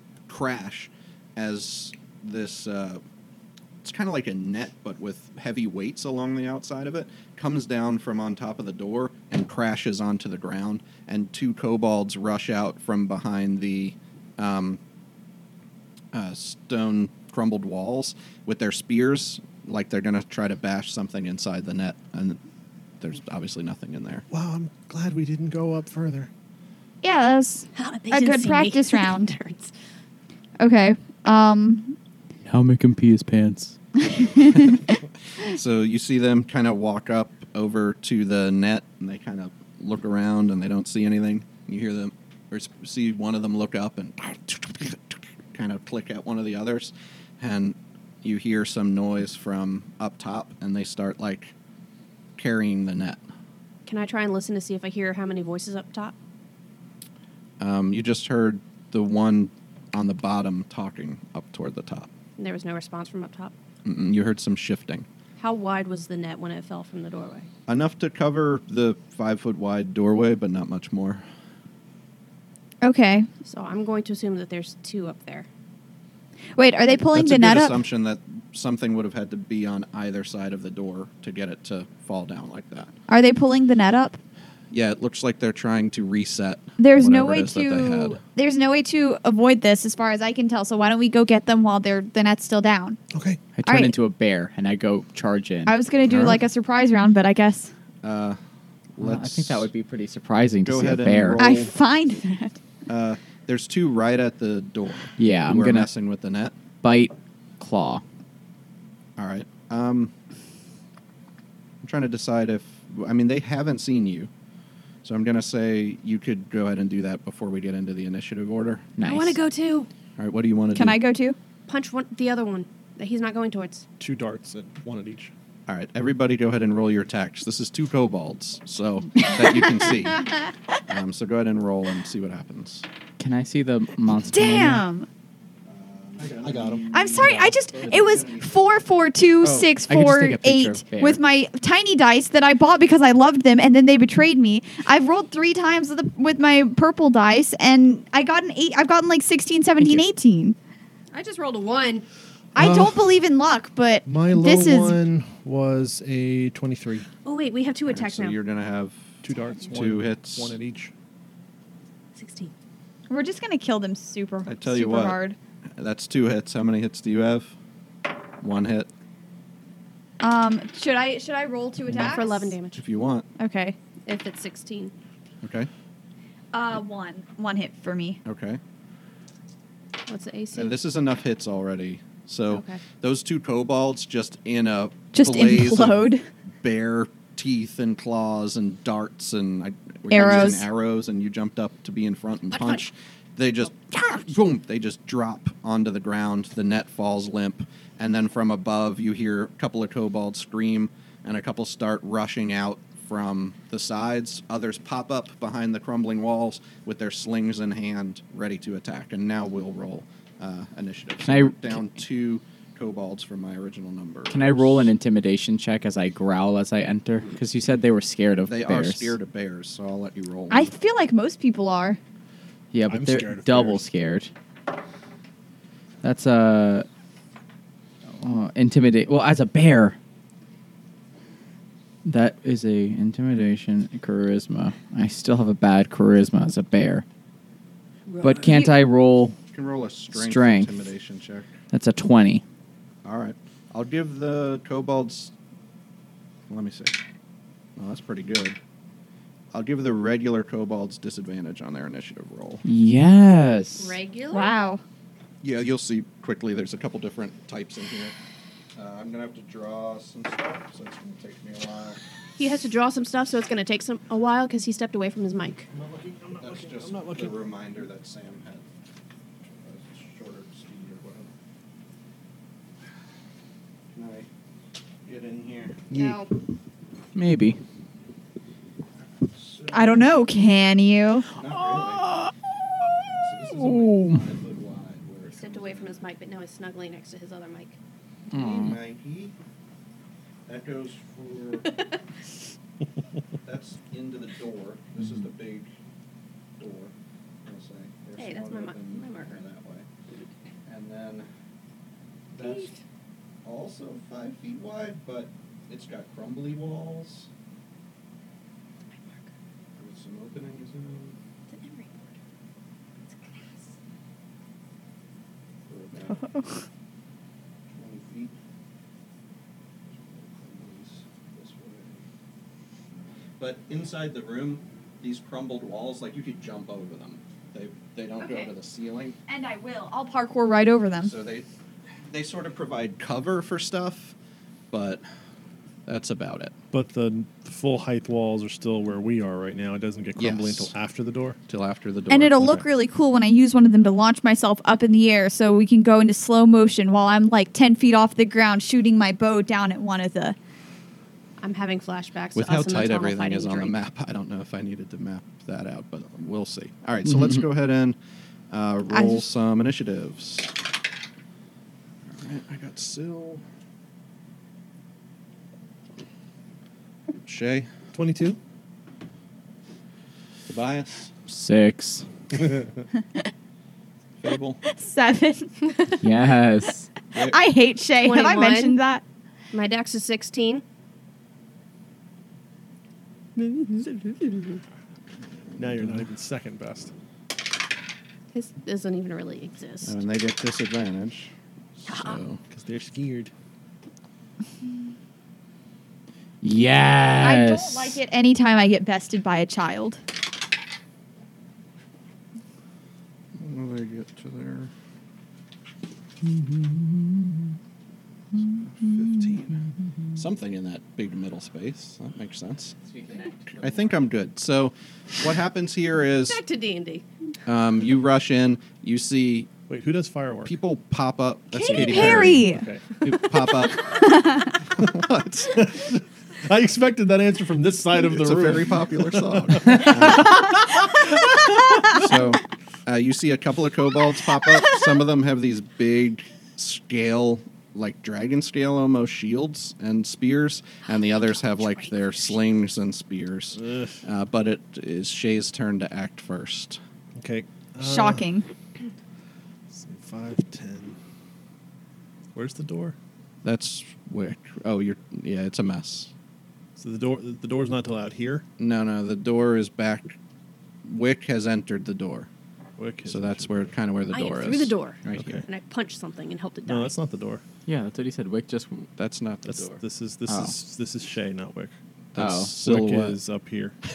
crash as this. Uh, it's kind of like a net, but with heavy weights along the outside of it, comes down from on top of the door and crashes onto the ground. And two kobolds rush out from behind the um, uh, stone crumbled walls with their spears, like they're going to try to bash something inside the net. And there's obviously nothing in there. Wow, I'm glad we didn't go up further. Yeah, that's How did they A didn't good see me? practice round. Nerds. okay. Um, Now make him pee his pants. So you see them kind of walk up over to the net and they kind of look around and they don't see anything. You hear them or s- see one of them look up and kind of click at one of the others and you hear some noise from up top and they start like carrying the net. Can I try and listen to see if I hear how many voices up top? Um, you just heard the one on the bottom talking up toward the top. And there was no response from up top. Mm-mm, you heard some shifting. How wide was the net when it fell from the doorway? Enough to cover the five foot wide doorway, but not much more. Okay. So I'm going to assume that there's two up there. Wait, are they pulling That's the a net good up? assumption that something would have had to be on either side of the door to get it to fall down like that. Are they pulling the net up? Yeah, it looks like they're trying to reset. There's no whatever it way is that they to. had. There's no way to avoid this, as far as I can tell. So why don't we go get them while they're the net's still down? Okay. I turn right. into a bear and I go charge in. I was gonna do Alright. like a surprise round, but I guess Uh, Well, let's, I think that would be pretty surprising to go see a ahead and bear. roll. I find that. Uh, there's two right at the door. Yeah, who I'm are gonna- messing with the net. Bite, claw. All right. Um, I'm trying to decide if I mean they haven't seen you, so I'm gonna say you could go ahead and do that before we get into the initiative order. Nice. I want to go too. All right. What do you want to do? Can I go too? Punch one, the other one that he's not going towards. Two darts at one at each. All right. Everybody, go ahead and roll your attacks. This is two kobolds, so that you can see. Um, so go ahead and roll and see what happens. Can I see the monster? manual? Damn. I got him. I'm sorry. I just it was four four two six Oh, I can just four take a eight picture of bear. with my tiny dice that I bought because I loved them, and then they betrayed me. I've rolled three times with, the, with my purple dice, and I got an eight. I've gotten like 16, 17, you. 18. I just rolled a one. I Uh, don't believe in luck, but My low this is one was a 23. Oh wait, we have two attacks so now. you're gonna have Two darts. Two one, hits. One at each. Sixteen. We're just gonna kill them super. I tell you super what. hard. That's two hits. How many hits do you have? One hit, Um, should I should I roll two attacks For eleven damage. if you want. Okay, If it's sixteen. Okay. uh, one one hit for me. Oh. Okay. What's the AC? And this is enough hits already. So Okay. those two kobolds just in a Just blaze implode. Of bare teeth and claws and darts and I, we're Arrows. using arrows, and you jumped up to be in front and punch. They just boom. They just drop onto the ground. The net falls limp, and then from above you hear a couple of kobolds scream, and a couple start rushing out from the sides. Others pop up behind the crumbling walls with their slings in hand, ready to attack. And now we'll roll uh, initiative. So Can I- we're down two kobolds from my original number. Can I roll an intimidation check as I growl as I enter? Because you said they were scared of They bears. are scared of bears, so I'll let you roll. I one. feel like most people are. Yeah, but I'm they're scared of double bears. scared. That's a uh, uh, intimidate. Well, as a bear, that is a intimidation charisma. I still have a bad charisma as a bear, but can't I roll? You can roll a strength, Strength. intimidation check. That's a twenty. All right. I'll give the kobolds. Let me see. Well, that's pretty good. I'll give the regular kobolds disadvantage on their initiative roll. Yes. Regular. Wow. Yeah, you'll see quickly. There's a couple different types in here. Uh, I'm gonna have to draw some stuff, so it's gonna take me a while. He has to draw some stuff, so it's going to take some a while because he stepped away from his mic. That's just I'm not looking. the reminder that Sam had. uh, Shorter speed or whatever. Can I get in here? Yeah. Maybe. I don't know. Can you? Not really. So this is Oh. only five foot wide where He it stepped comes away from in. his mic, but now he's snuggling next to his other mic. Aw. Mikey. That goes for. that's into the door. This is the big door. I'll say. They're Hey, that's my smaller mi- than my marker. That way. And then that's also five feet wide, but it's got crumbly walls with some openings in them. for about 20 feet. This way. But inside the room, these crumbled walls, like you could jump over them. They they don't Okay. go to the ceiling, And I will. I'll parkour right over them. so they they sort of provide cover for stuff, but that's about it. But the full height walls are still where we are right now. It doesn't get crumbly Yes. until after the door. Till after the door. And it'll look Okay. really cool when I use one of them to launch myself up in the air so we can go into slow motion while I'm like 10 feet off the ground shooting my bow down at one of the. I'm having flashbacks. With to how us in the tight tunnel everything fighting is on the Drake. map, I don't know if I needed to map that out, but we'll see. All right, so let's go ahead and uh, Mm-hmm. I roll just- some initiatives. All right, I got Syl. Shay. 22? Tobias. Six. Fable. Seven. yes. Rick. I hate Shay. Have I 21? mentioned that? My dex is 16. Now you're not even second best. This doesn't even really exist. and they get disadvantage. So Uh-huh. Because they're scared. Yes. I don't like it anytime I get bested by a child. when they get to their 15. Something in that big middle space. That makes sense. I think I'm good. So, what happens here is Back to D&D. um, you rush in, you see Wait, who does firework? people pop up. That's Katy Katy Perry. Okay. Who pop up. What? I expected that answer from this side of the it's room. a very popular song. Uh, so uh, you see a couple of kobolds pop up. Some of them have these big scale, like dragon scale almost shields and spears, and the others have like their slings and spears. Ugh. Uh, but it is Shay's turn to act first. okay. Uh, Shocking. let's see, Five, ten. Where's the door? That's where. Oh, you're. Yeah, it's a mess. So the door the door's not till out here. No, no, the door is back. Wick has entered the door, Wick is- so that's where kind of where the I am door is. through the door. right Okay. here. And I punched something and helped it die. No, that's not the door. Yeah, that's what he said. Wick just. That's not the That's door. this is this Oh. is this is Shay, not Wick. That's Oh. Wick silhouette. is up here.